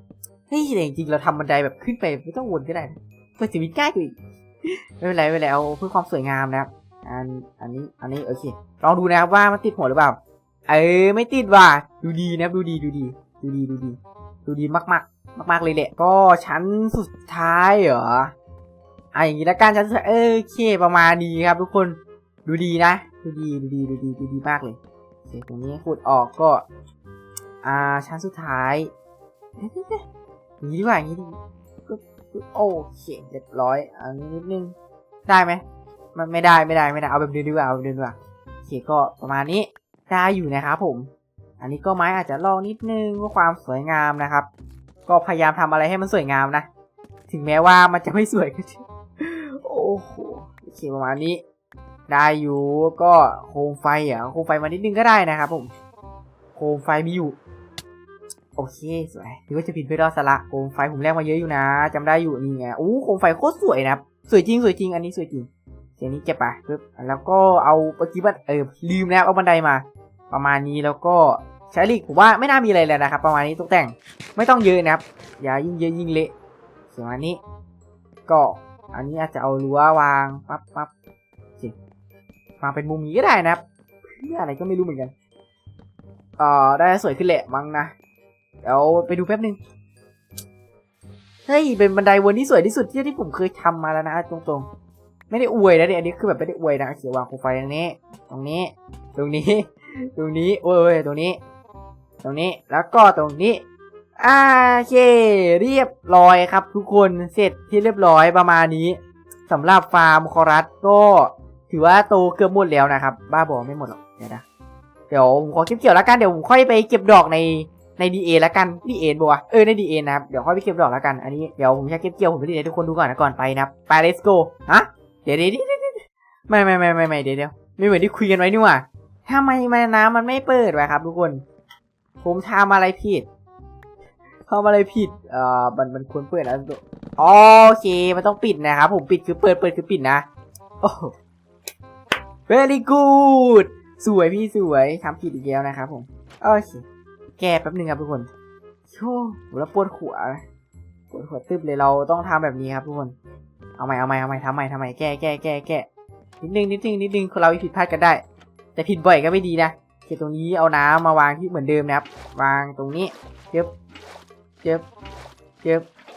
เฮ้ยแต่จริงๆเราทำบันไดแบบขึ้นไปไม่ต้องวนก็ได้เพื่อจะมีง่ายกว่าอีกไม่เป็นไรไม่เป็นไรเอาเพื่อความสวยงามนะครับอันอันนี้อันนี้โอเคลองดูนะครับว่ามันติดหัวหรือเปล่า เออไม่ติดว่ะดูดีนะดูดีดูดี ดูดีดูดี ดูดีมากมากมากมากๆเลยแหละ ก็ชั้นสุดท้ายเหรออะอย่างนี้ละกันชั้นสุดเออโอเคประมาณดีครับ ทุกคนดูดีนะ ดูดีดูดีดูดีดูดีมากเลยโอเคตรงนี้ขุดออกก็ อ่าชั้นสุดท้ายอย่างนี้ดีกว่าอย่างนี้ดีก็โอเคเรียบร้อยอันนี้นิดนึงได้ไหมมันไม่ได้ไม่ได้ไม่ได้เอาแบบเดิมดีกว่าเอาแบบเดิมดีกว่าโอเคก็ประมาณนี้ได้อยู่นะครับผม อันนี้ก็ไม้อาจจะลอกนิดนึงเพื่อความสวยงามนะครับ ก็พยายามทำอะไรให้มันสวยงามนะ ถึงแม้ว่ามันจะไม่สวยก็จริงโอ้โหโอเคประมาณนี้ ได้อยู่ก็โคมไฟอะโคมไฟมานิดนึงก็ได้นะครับผม โคมไฟมีอยู่ โอเคสวยหรือว่าจะผิดไปรอสละโคมไฟผมแลกมาเยอะอยู่นะจำได้อยู่นี่ไงอู้โคมไฟโคตรสวยนะครับสวยจริงสวยจริงอันนี้สวยจริงเดี๋ยวนี้เก็บไปปึ๊บแล้วก็เอาเมื่อกี้ว่าเออลืมนะครับเอาบันไดมา ประมาณนี้แล้วก็ใช้ลิกผมว่าไม่น่ามีอะไรเลยนะครับ ประมาณนี้ตกแต่งไม่ต้องเยอะนะครับ อย่ายิ่งเยอะยิ่งเละประมาณนี้ ก็อันนี้อาจจะเอารั้ววางปั๊บปั๊บสิวางเป็นมุมนี้ก็ได้นะครับเพื่ออะไรก็ไม่รู้เหมือนกันเอ่อได้สวยขึ้นแหละมั้งนะเดี๋ยวไปดูแป๊บนึงเฮ้ยเป็นบันไดวนที่สวยที่สุดที่ที่ผมเคยทำมาแล้วนะตรงๆ ไม่ได้อวยนะเนี่ยอันนี้คือแบบไม่ได้อวยนะเขียววางโคมไฟตรงนี้ ตรงนี้ ตรงนี้ ตรงนี้โอ้ยตรงนี้ ตรงนี้แล้วก็ตรงนี้อ่าโอเค เรียบร้อยครับ ทุกคนเสร็จที่เรียบร้อยประมาณนี้สำหรับฟาร์มคอรัสก็ถือว่าโตเกือบหมดแล้วนะครับ บ้าบอไม่หมดหรอกเดี๋ยวนะเดี๋ยวผมขอเก็บเกี่ยวแล้วกันเดี๋ยวผมค่อยไปเก็บดอกในในดีเอแล้วกันดีเอ็นบัวเออในดีเอนะครับเดี๋ยวค่อยไปเก็บดอกแล้วกันอันนี้เดี๋ยวผมจะเก็บเกี่ยวผมไปดีให้ทุกคนดูก่อนนะก่อนไปนะไป let's go ฮะเดี๋ยวเดี๋ยวเดี๋ยวเดี๋ยวไม่ไม่ไม่ไม่ไม่เดี๋ยวเดี๋ยวไม่เหมือนที่คุยกันไว้นี่หว่า ทำไมมันน้ำมันไม่เปิดวะครับ ทุกคน ผมทำอะไรผิดทำอะไรผิดเอ่อมันมันควรเปิดนะโอเค มันต้องปิดนะครับ ผมปิดคือเปิดเปิดคือปิดนะโอ้ very good สวยพี่สวยทำผิดอีกแล้วนะครับผมโอเคแก้แป๊บหนึงครับทุกคนโอ้โหแล้วปวดหัวปวดหัวตึบเลยเราต้องทำแบบนี้ครับทุกคน เอาใหม่เอาใหม่เอาใหม่ทำใหม่ทำใหม่แก้แก้แก้แก้นิดนึงนิดนึงนิดนึงเราผิดพลาดกันได้ แต่ผิดบ่อยก็ไม่ดีนะโอเคตรงนี้เอาน้ำมาวางที่เหมือนเดิมนะครับ วางตรงนี้เจ็บเจ็บเจ็บ